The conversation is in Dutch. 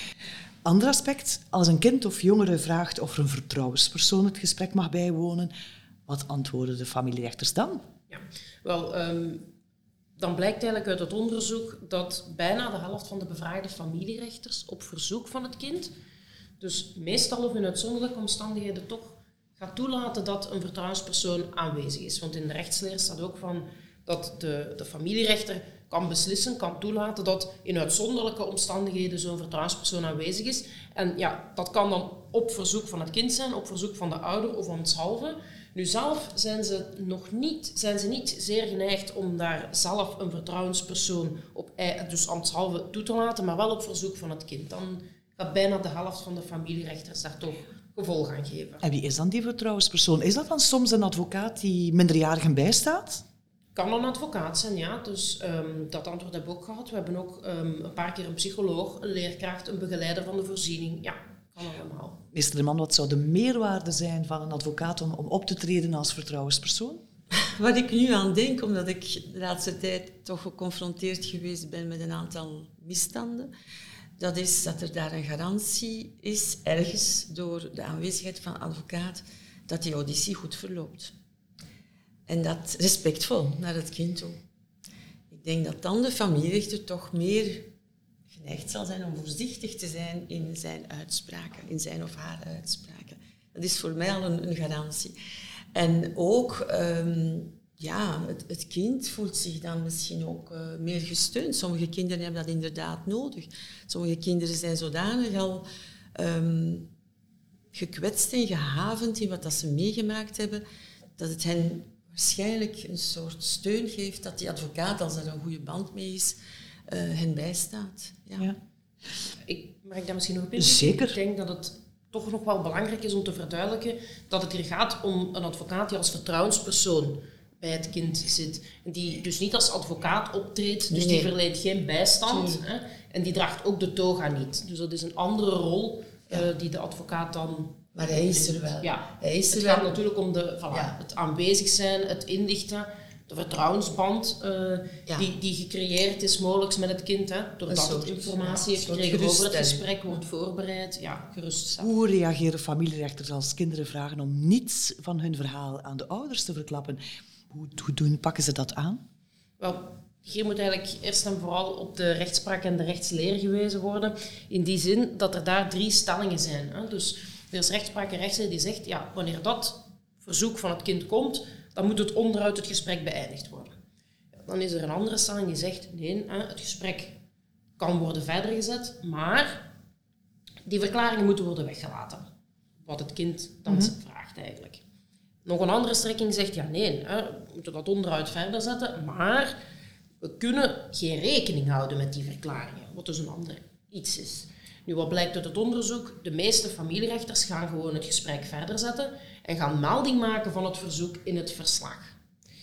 Ander aspect, als een kind of jongere vraagt of er een vertrouwenspersoon het gesprek mag bijwonen, wat antwoorden de familierechters dan? Ja, wel, um, dan blijkt eigenlijk uit het onderzoek dat bijna de helft van de bevraagde familierechters op verzoek van het kind, dus meestal of in uitzonderlijke omstandigheden toch, gaat toelaten dat een vertrouwenspersoon aanwezig is. Want in de rechtsleer staat ook van dat de, de familierechter kan beslissen, kan toelaten dat in uitzonderlijke omstandigheden zo'n vertrouwenspersoon aanwezig is. En ja, dat kan dan op verzoek van het kind zijn, op verzoek van de ouder of ambtshalve. Nu zelf zijn ze nog niet, zijn ze niet zeer geneigd om daar zelf een vertrouwenspersoon op, dus ambtshalve toe te laten, maar wel op verzoek van het kind. Dan gaat bijna de helft van de familierechters daar toch gevolg aan geven. En wie is dan die vertrouwenspersoon? Is dat dan soms een advocaat die minderjarigen bijstaat? Kan een advocaat zijn, ja. Dus um, dat antwoord hebben we ook gehad. We hebben ook um, een paar keer een psycholoog, een leerkracht, een begeleider van de voorziening. Ja, allemaal. Meester de Man, wat zou de meerwaarde zijn van een advocaat om, om op te treden als vertrouwenspersoon? Wat ik nu aan denk, omdat ik de laatste tijd toch geconfronteerd geweest ben met een aantal misstanden, dat is dat er daar een garantie is, ergens door de aanwezigheid van een advocaat, dat die auditie goed verloopt. En dat respectvol naar het kind toe. Ik denk dat dan de familierechter toch meer geneigd zal zijn om voorzichtig te zijn in zijn uitspraken, in zijn of haar uitspraken. Dat is voor mij al een, een garantie. En ook, um, ja, het, kind voelt zich dan misschien ook uh, meer gesteund. Sommige kinderen hebben dat inderdaad nodig. Sommige kinderen zijn zodanig al um, gekwetst en gehavend in wat dat ze meegemaakt hebben, dat het hen waarschijnlijk een soort steun geeft dat die advocaat, als er een goede band mee is, hen bijstaat. Ja. ja. Ik, mag ik daar misschien nog op in? Zeker. Ik denk dat het toch nog wel belangrijk is om te verduidelijken dat het hier gaat om een advocaat die als vertrouwenspersoon bij het kind zit. En die dus niet als advocaat optreedt, dus die verleent geen bijstand. Hè, en die draagt ook de toga niet. Dus dat is een andere rol uh, die de advocaat dan maar hij is er wel. Ja. Hij is er het gaat natuurlijk om de, voilà, het aanwezig zijn, het inlichten, de vertrouwensband uh, die, die gecreëerd is mogelijk met het kind. Hè, doordat het informatie heeft gekregen over het gesprek, wordt voorbereid. Ja, geruststellen. Hoe reageren familierechters als kinderen vragen om niets van hun verhaal aan de ouders te verklappen? Hoe, hoe doen, pakken ze dat aan? Wel, hier moet eigenlijk eerst en vooral op de rechtspraak en de rechtsleer gewezen worden. In die zin dat er daar drie stellingen zijn. Hè. Dus er is rechtspraak en rechtsleer die zegt, ja, wanneer dat verzoek van het kind komt, dan moet het onderuit het gesprek beëindigd worden. Dan is er een andere stelling die zegt, nee, het gesprek kan worden verder gezet, maar die verklaringen moeten worden weggelaten. Wat het kind dan mm vraagt eigenlijk. Nog een andere strekking zegt, ja nee, we moeten dat onderuit verder zetten, maar we kunnen geen rekening houden met die verklaringen, wat dus een ander iets is. Nu, wat blijkt uit het onderzoek? De meeste familierechters gaan gewoon het gesprek verder zetten en gaan melding maken van het verzoek in het verslag.